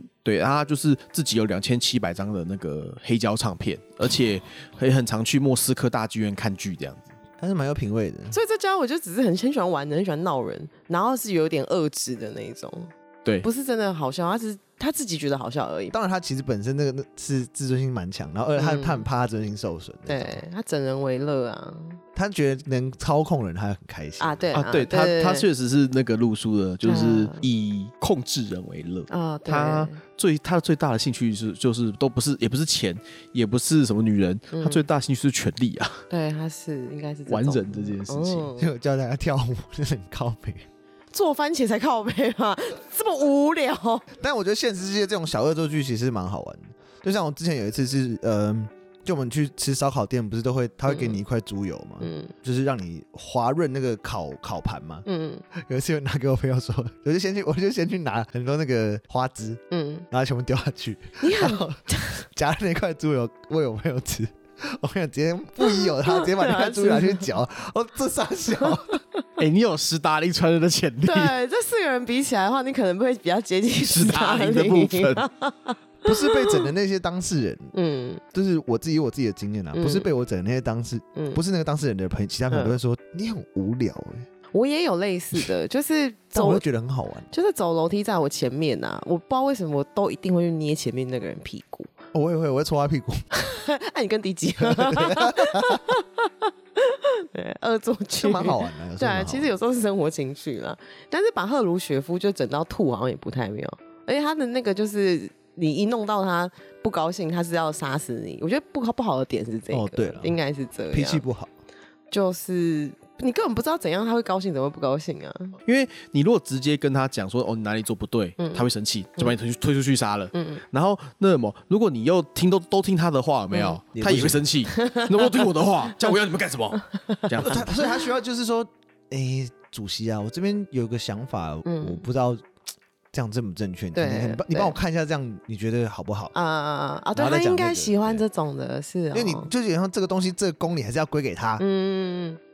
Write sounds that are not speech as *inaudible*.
对，啊他就是自己有两千七百张的那个黑胶唱片，而 *laughs* 且也很常去莫斯科大剧院看剧这样子。还是蛮有品味的。所以这家我就只是很很喜欢玩的，很喜欢闹人，然后是有点遏制的那一种，对，不是真的好笑，他只是他自己觉得好笑而已。当然，他其实本身那个那是自尊心蛮强，然后而且他、嗯他很怕他自尊心受损，，对他整人为乐啊他觉得能操控人，他很开心。啊，对嗯啊，对他他确实是那个路书的，就是以控制人为乐。啊，对他最他最大的兴趣是就是都不是也不是钱，也不是什么女人，嗯他最大兴趣是权力啊， *laughs* 对他是应该是这种玩人这件事情。所以嗯我教大家跳舞，真的很靠背。做番茄才靠背嘛， *laughs* 这么无聊。但我觉得现实世界这种小恶作剧其实蛮好玩的。就像我之前有一次是，呃，就我们去吃烧烤店，不是都会他会给你一块猪油嘛，嗯就是让你滑润那个烤烤盘嘛。嗯 *laughs* 有一次我拿给我朋友说，我就先去我 *laughs* 就先去拿很多那个花枝，嗯，然后全部丢下去，你很夹了那块猪油喂我朋友吃。 *laughs* 我朋友直接不疑 *laughs* 有他，直接把那块猪油拿去嚼。哦，这傻小，哎、你有斯达林传人的潜力，对啊这四个人比起来的话，你可能会比较接近斯 *laughs* 大林林啊的部分。不是被整的那些当事人，嗯就是我自己有我自己的经验啊，嗯不是被我整的那些当事，嗯，不是那个当事人的朋友，其他朋友都会说你很无聊哎、我也有类似 *laughs* 的，就是但走我会觉得很好玩。就是走楼梯在我前面啊，我不知道为什么我都一定会去捏前面那个人屁股。哦我也会，我会戳他屁股。哎、你跟迪吉， *laughs* 对，恶作剧就蛮好。玩的，有时对候啊，蛮好玩其实有时候是生活情趣啦， *laughs* 但是把赫鲁雪夫就整到吐，好像也不太妙。而且他的那个就是你一弄到他不高兴，他是要杀死你。我觉得不好不好的点是这个，哦对了应该是这样，脾气不好， *laughs* 就是你根本不知道怎样他会高兴，怎么会不高兴啊？ *laughs* 因为你如果直接跟他讲说哦你哪里做不对，嗯他会生气，就把你推出推出去杀了。嗯，然后那什么，如果你又听都都听他的话，有没有？嗯他也也会不行生气。那我听我的 *laughs* 话，这样我要你们干什么？这样他所以他需要就是说，诶，主席啊，我这边有个想法，嗯我不知道嘖这样正不正确，你对看看你帮你对帮我看一下，这样你觉得好不好？啊啊啊！对然后再他讲应那该个喜欢对这种的，是、哦，因为你就是然后这个东西，这个功你还是要归 *laughs* 给他。嗯，